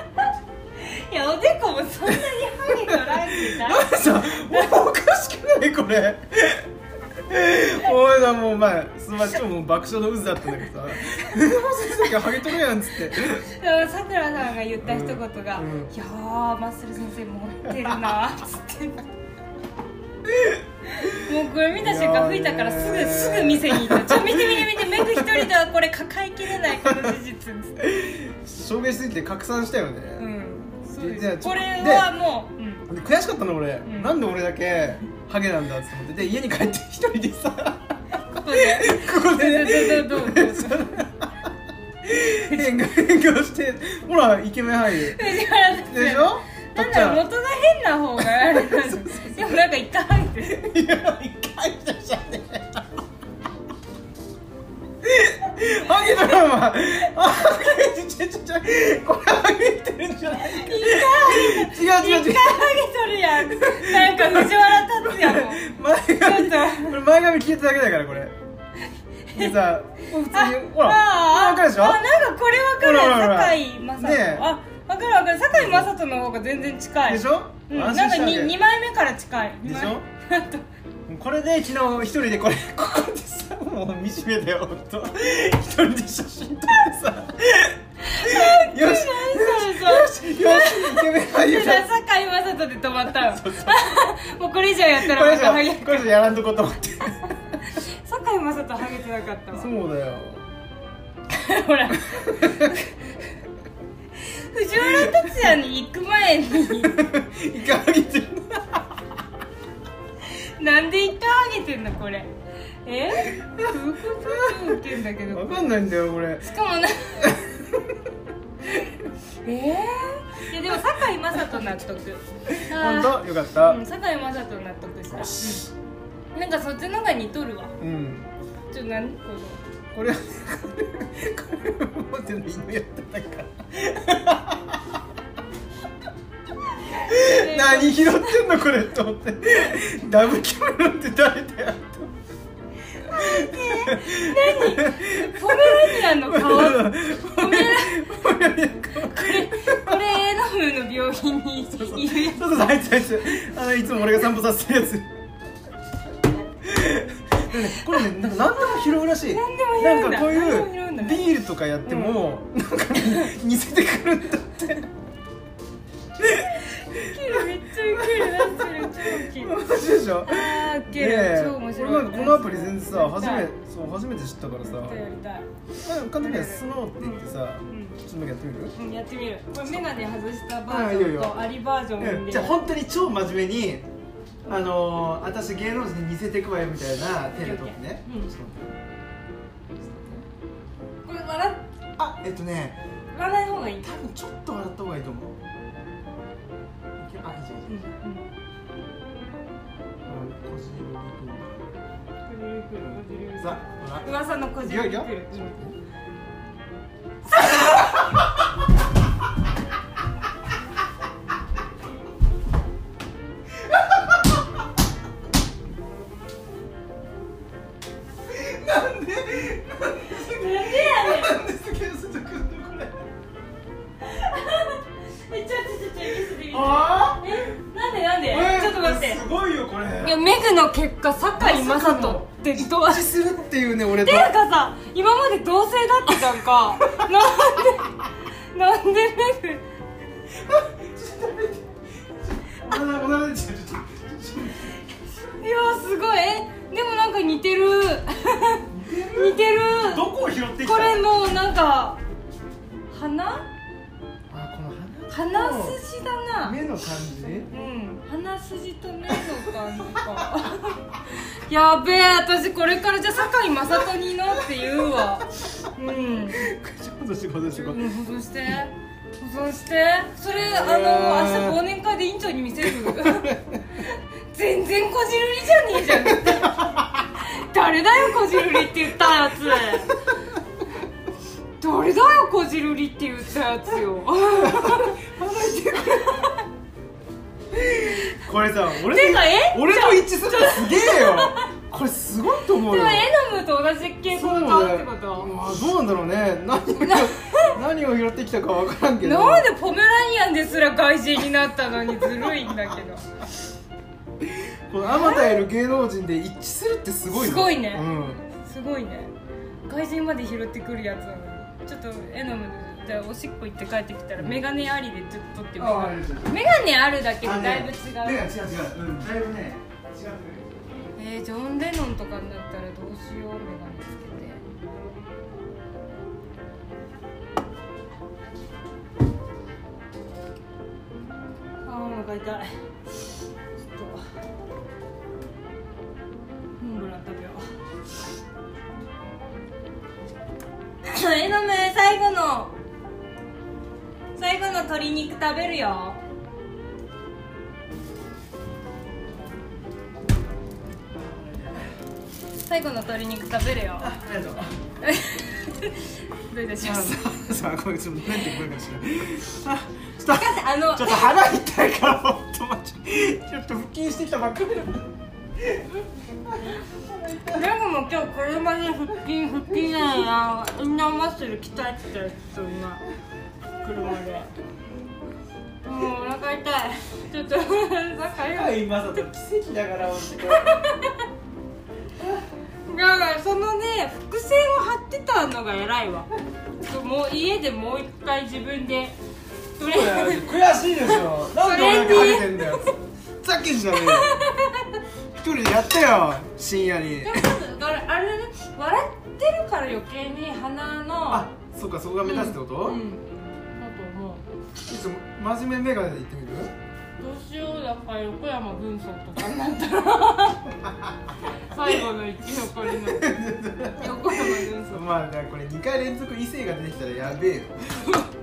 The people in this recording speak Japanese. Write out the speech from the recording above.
いやおでこもそんなにハゲとライてなんかさおかしくないこれおいなもうお前すまんちょっともう爆笑の渦だったんだけ どさ「でも先生がハゲとるやん」っつってださくらさんが言った一言うが「いやんーマッスル先生持ってるな」っつってもうこれ見た瞬間吹いたからすいやぐーすぐ店に行った「ちょ見て見て見てメグ一人ではこれ抱えきれないこの事実」っつって証明しすぎて拡散したよね、うんそうでじゃあすちょこれはもう、うんで悔しかったの俺、んなんで俺だけハゲなんだって思ってで家に帰って一人でさこ こでここでねどうぞどうぞどうぞ 変顔変顔してほらイケメン俳優藤原先生でしょたなんっだちゃろんう元が変な方があれなんだでもなんか一回入ってるいや一回しかしゃねえハゲだろお前あハゲちょちょちょこれハゲてるんじゃない一回か違う違う違一回うハゲとるやんなんか藤原竜也も前髪ちょっとこれ前髪消えただけだからこれでさもう普通にほらああ分かるでしょあなんかこれわかほるらほらほら堺雅人、ねえあわかるわかる堺雅人の方が全然近いでしょうん、な安ん心しかたわけに二枚目から近いでしょ二枚目あとこれで昨日一人でこれここでさもう惨めだよ本当一人で写真撮ってさよしそう そうそうよしイケメン俳優でだ堺雅人で止まった の もうこれ以上やったこられまじたゃハゲこれじゃやらんとこと思って堺雅人ハゲてなかったわそうだよ ほら藤原竜也に行く前にイカハゲてるてんのこれえどういうことって言うんだけどわかんないんだよ俺しかも なえー、いやでも堺井雅人納得 本あ当よかっーたうん、堺井雅人納得した、うんなんかそっちの方が似とるわうんちょ何このこれこれこれ持ってるの犬やったから 何拾ってんのこれと思 ってダブキムロンって誰だよポメラニアンの顔これこれエナムの病院にいるやそうそうそうあいつあいつあのいつも俺が散歩させてるやつでねこれねなんか何でも拾うらしい何でも拾うんなだんかこう何でも拾うんだいうねビールとかやっても、なんかね似せてくるんだってつキルめっちゃウケるなってる超ウケる面白いでしょあーウねケる、え超面白い俺なんかこのアプリ全然さ初やめりそう初めて知ったからさたいやりたいなんか簡単にはスノーって言ってさうんちょっとだけやってみるうんやってみるこれメガネ外したバーあいいよいいジョよンとアリバージョンで、うんじゃあ本当に超真面目に「あのー、私芸能人に似せてくわよ」みたいな手で撮ってね、うんちょっと待ってこれ笑あえっとね笑わない方がいい、多分ちょっと笑った方がいいと思ういけあいいじゃんいいじゃん、ううんうんん、こ個人的じるくるこじるくにるさほら噂のこいじくるよくいるくようんなんでなんでやねんなんですげえ嘘つくのこれえちょっとちょっとミスで見てあえなんでなんで、えーちょっと待ってすごいよこれいやメグの結果堺井雅人ってどう一致するっていうね俺てというかさ今まで同性だってたんかなんでなんでメグおならおなら出ちゃうちょっとちょっといやーすごいえでもなんか似てる似てるどこを拾ってきたこれもうなんか鼻あこの鼻鼻筋だな目の感じねうん鼻筋と目の感じか やべえ私これからじゃあ堺雅人になって言うわうん ちょっと仕事仕事うん保存して保存してそれあの明日忘年会で院長に見せる 全然こじるりじゃねえじゃん 誰だよこじるりって言ったやつ誰だよこじるりって言った やつよこれさ俺てかえ俺と一致するのすげえよこれすごいと思うでよもエナムと同じ傾そう向だかねってことまあどうなんだろうね何を 拾何を拾ってきたかわからんけどなんでポメラニアンですら外人になったのにずるいんだけどこのあまたいる芸能人で一致するってすごいよすごいねうんすごいね外人まで拾ってくるやつなのにちょっとエナムじゃあおしっこ行って帰ってきたらメガネありでちょっと撮ってみああいいるですよメガネあるだけであねだいぶ違う、ね違う違ううんだいぶね違うえー、ジョン・レノンとかになったらどうしようメガネつけてあーお腹痛いちょっとモンブラン食べよう えのめ最後の最後の鶏肉食べるよ最後の鶏肉食べるよありがとうどういたしあますささあこれちょっと何て声がしないあちょっと あのちょっと腹痛いからほんと待ってちょっと腹筋してきたばっかりだでも今日車で腹筋腹筋やなインナーマッスル鍛えてたよそんな車でもうお腹痛いちょっと 仲良い今さと奇跡だから本だからそのね伏線を張ってたのが偉いわもう家でもう一回自分でとりあ えず当悔しいでしょなんで俺だけ跳ねてんだよさっきじゃねえよ一人でやったよ深夜にでもちょっとあれあれね笑ってるから余計に鼻のあそっかそこが目立つってこと、うんちょだと思うっと真面目メガネで言ってみるどうしようだから横山文曹とかになったら最後の生き残りの横山純さんまあだからこれ2回連続異性が出てきたらやべえよ